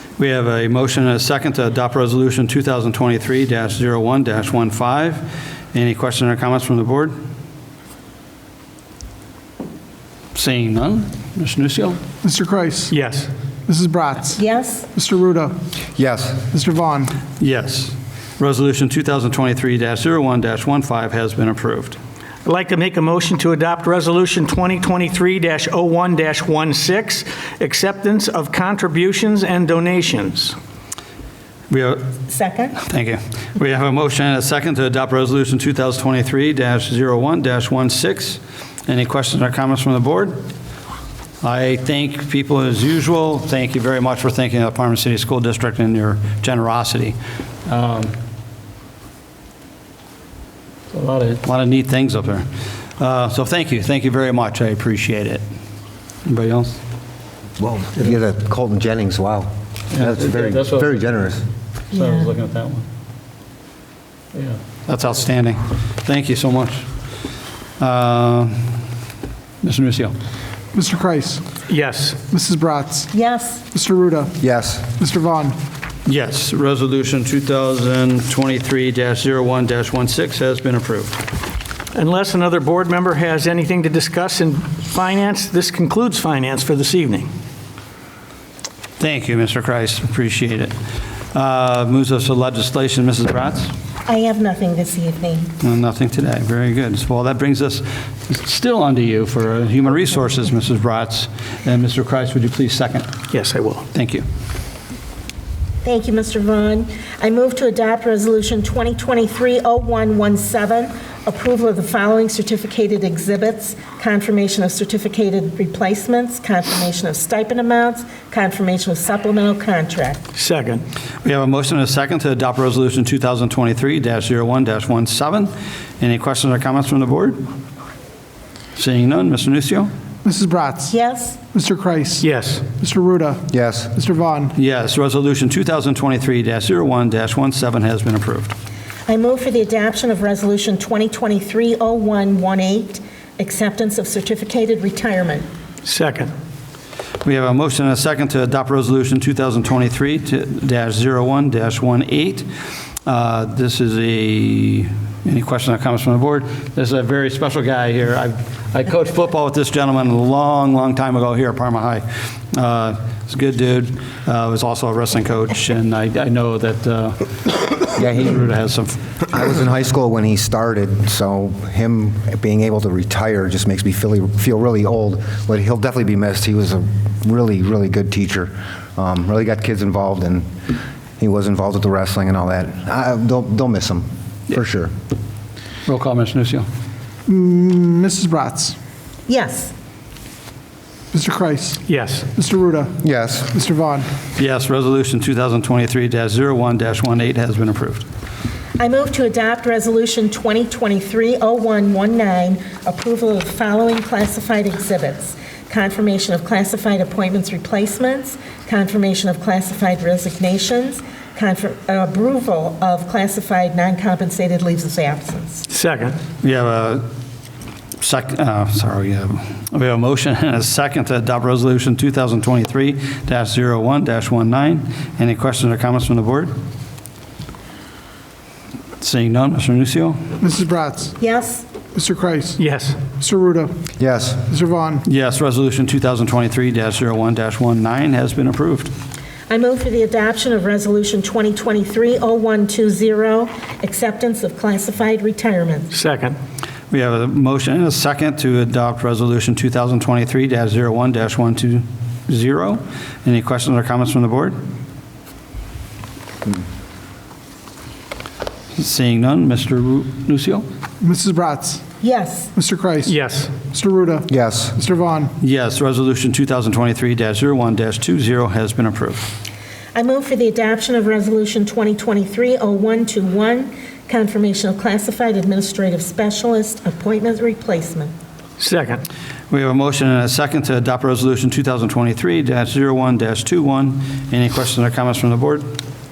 We have a motion and a second to adopt Resolution 2023-01-15. Any questions or comments from the board? Seeing none, Mr. Nucio. Mr. Kreis. Yes. Mrs. Bratz. Yes. Mr. Ruda. Yes. Mr. Vaughn. Yes. Resolution 2023-01-15 has been approved. I'd like to make a motion to adopt Resolution 2023-01-16, acceptance of contributions and donations. We have, Second. thank you. We have a motion and a second to adopt Resolution 2023-01-16. Any questions or comments from the board? I thank people as usual. Thank you very much for thanking the Parma City School District and your generosity. Um, A lot of... neat things up there. Uh, So thank you, thank you very much. I appreciate it. Anybody else? Well, if you had a Colton Jennings, wow. That's very, that's what- very generous. So I was looking at that one. Yeah. That's outstanding. Thank you so much. Uh, Mr. Nucio. Mr. Kreis. Yes. Mrs. Bratz. Yes. Mr. Ruda. Yes. Mr. Vaughn. Yes, Resolution 2023-01-16 has been approved. Unless another board member has anything to discuss in finance, this concludes finance for this evening. Thank you, Mr. Kreis, appreciate it. Uh, Moves us to legislation, Mrs. Bratz? I have nothing this evening. No, Nothing today, very good. So, Well, that brings us still onto you for uh, Human Resources, Mrs. Bratz. And Mr. Kreis, would you please second? Yes, I will. Thank you. Thank you, Mr. Vaughn. I move to adopt Resolution 2023-0117, approval of the following certificated exhibits, confirmation of certificated replacements, confirmation of stipend amounts, confirmation of supplemental contract. Second. We have a motion and a second to adopt Resolution 2023-01-17. Any questions or comments from the board? Seeing none, Mr. Nucio? Mrs. Bratz. Yes. Mr. Kreis. Yes. Mr. Ruda. Yes. Mr. Vaughn. Yes, Resolution 2023-01-17 has been approved. I move for the adoption of Resolution 2023-0118, acceptance of certificated retirement. Second. We have a motion and a second to adopt Resolution 2023-01-18. Uh, This is a, any questions or comments from the board? This is a very special guy here. I- I coached football with this gentleman a long, long time ago here at Parma High. Uh, He's a good dude, Uh, was also a wrestling coach, and I I know that uh, Yeah, he- Ruda has some, I was in high school when he started, so him being able to retire just makes me feel, feel really old. But he'll definitely be missed. He was a really, really good teacher. Um, really got kids involved, and he was involved with the wrestling and all that. I, they'll, they'll miss him, for sure. roll call, Mr. Nucio. Mrs. Bratz. Yes. Mr. Kreis. Yes. Mr. Ruda. Yes. Mr. Vaughn. Yes, Resolution 2023-01-18 has been approved. I move to adopt Resolution 2023-0119, approval of the following classified exhibits: confirmation of classified appointments replacements, confirmation of classified resignations, confir- approval of classified non-compensated leaves of absence. Second. We have a sec, uh, sorry, we have, we have a motion and a second to adopt resolution 2023-01-19. Any questions or comments from the board? Seeing none, Mr. Nucio? Mrs. Bratz. Yes? Mr. Kreis. Yes. Mr. Ruda. Yes. Mr. Vaughn. Yes, resolution 2023-01-19 has been approved. I move for the adoption of Resolution 2023-0120, acceptance of classified retirements. Second. We have a motion and a second to adopt resolution 2023-01-120. Any questions or comments from the board? Seeing none, Mr. Ru- Nucio? Mrs. Bratz. Yes. Mr. Kreis. Yes. Mr. Ruda. Yes. Mr. Vaughn. Yes, resolution 2023-01-20 has been approved. I move for the adoption of Resolution 2023-0121, confirmation of classified administrative specialist appointment replacement. Second. We have a motion and a second to adopt resolution 2023-01-21. Any questions or comments from the board?